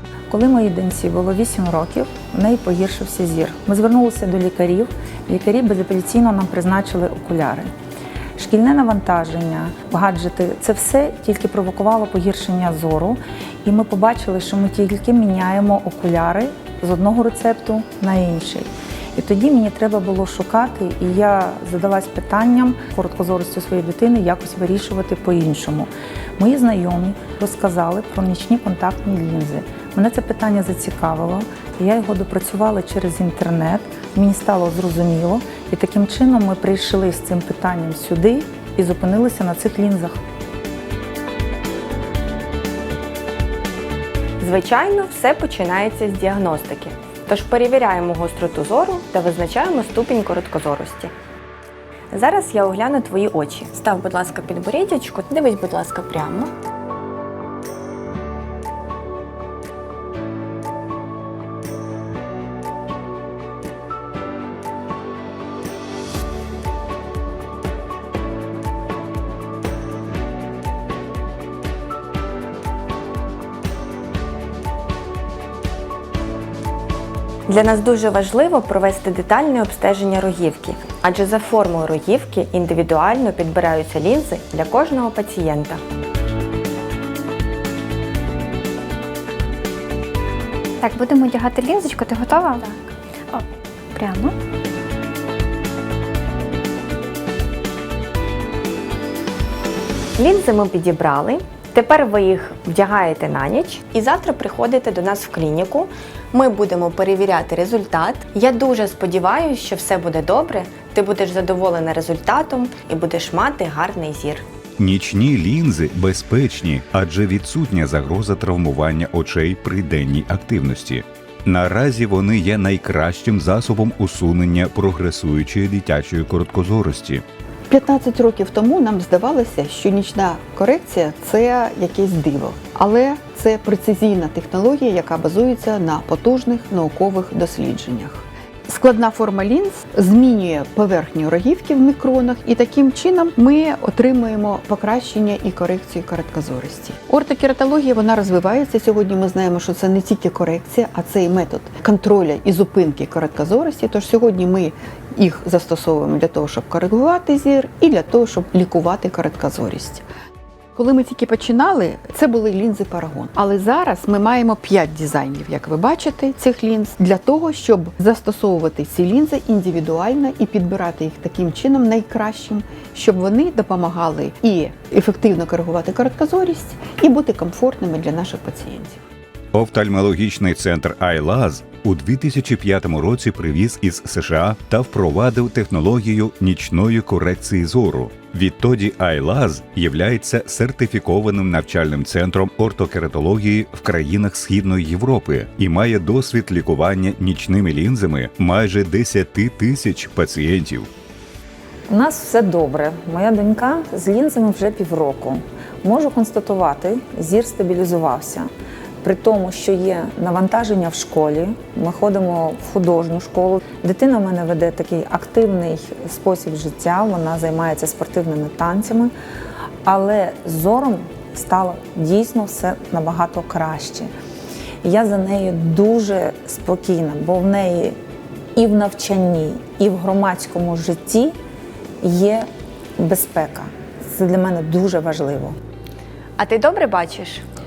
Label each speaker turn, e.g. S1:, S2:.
S1: Коли моїй доньці було 8 років, в неї погіршився зір. Ми звернулися до лікарів. Лікарі безапеляційно нам призначили окуляри. Шкільне навантаження, гаджети це все тільки провокувало погіршення зору. І ми побачили, що ми тільки міняємо окуляри з одного рецепту на інший. І тоді мені треба було шукати, і я задалась питанням короткозорості своєї дитини якось вирішувати по-іншому. Мої знайомі розказали про нічні контактні лінзи. Мене це питання зацікавило, я його допрацювала через інтернет. Мені стало зрозуміло, і таким чином ми прийшли з цим питанням сюди і зупинилися на цих лінзах.
S2: Звичайно, все починається з діагностики. Тож перевіряємо гостроту зору та визначаємо ступінь короткозорості. Зараз я огляну твої очі. Став, будь ласка, підборіддячку, дивись, будь ласка, прямо. Для нас дуже важливо провести детальне обстеження рогівки, адже за формою рогівки індивідуально підбираються лінзи для кожного пацієнта.
S3: Так, будемо одягати лінзочку. Ти готова? Так. О, прямо.
S2: Лінзи ми підібрали. Тепер ви їх вдягаєте на ніч і завтра приходите до нас в клініку. Ми будемо перевіряти результат. Я дуже сподіваюся, що все буде добре. Ти будеш задоволена результатом і будеш мати гарний зір.
S4: Нічні лінзи безпечні, адже відсутня загроза травмування очей при денній активності. Наразі вони є найкращим засобом усунення прогресуючої дитячої короткозорості.
S5: 15 років тому нам здавалося, що нічна корекція це якесь диво, але це прецизійна технологія, яка базується на потужних наукових дослідженнях. Складна форма лінз змінює поверхню рогівки в мікронах, і таким чином ми отримуємо покращення і корекцію короткозорості. Ортокератологія вона розвивається. Сьогодні ми знаємо, що це не тільки корекція, а це і метод контроля і зупинки короткозорості. Тож сьогодні ми їх застосовуємо для того, щоб коригувати зір, і для того, щоб лікувати короткозорість. Коли ми тільки починали, це були лінзи Парагон. Але зараз ми маємо 5 дизайнів, як ви бачите, цих лінз для того, щоб застосовувати ці лінзи індивідуально і підбирати їх таким чином найкращим, щоб вони допомагали і ефективно коригувати короткозорість, і бути комфортними для наших пацієнтів.
S4: Офтальмологічний центр iLaz у 2005 році привіз із США та впровадив технологію нічної корекції зору. Відтоді iLaz являється сертифікованим навчальним центром ортокератології в країнах Східної Європи і має досвід лікування нічними лінзами майже 10 тисяч пацієнтів.
S1: У нас все добре. Моя донька з лінзами вже півроку. Можу констатувати, зір стабілізувався. При тому, що є навантаження в школі, ми ходимо в художню школу. Дитина в мене веде такий активний спосіб життя, вона займається спортивними танцями, але зором стало дійсно все набагато краще. Я за нею дуже спокійна, бо в неї і в навчанні, і в громадському житті є безпека. Це для мене дуже важливо.
S2: А ти добре бачиш?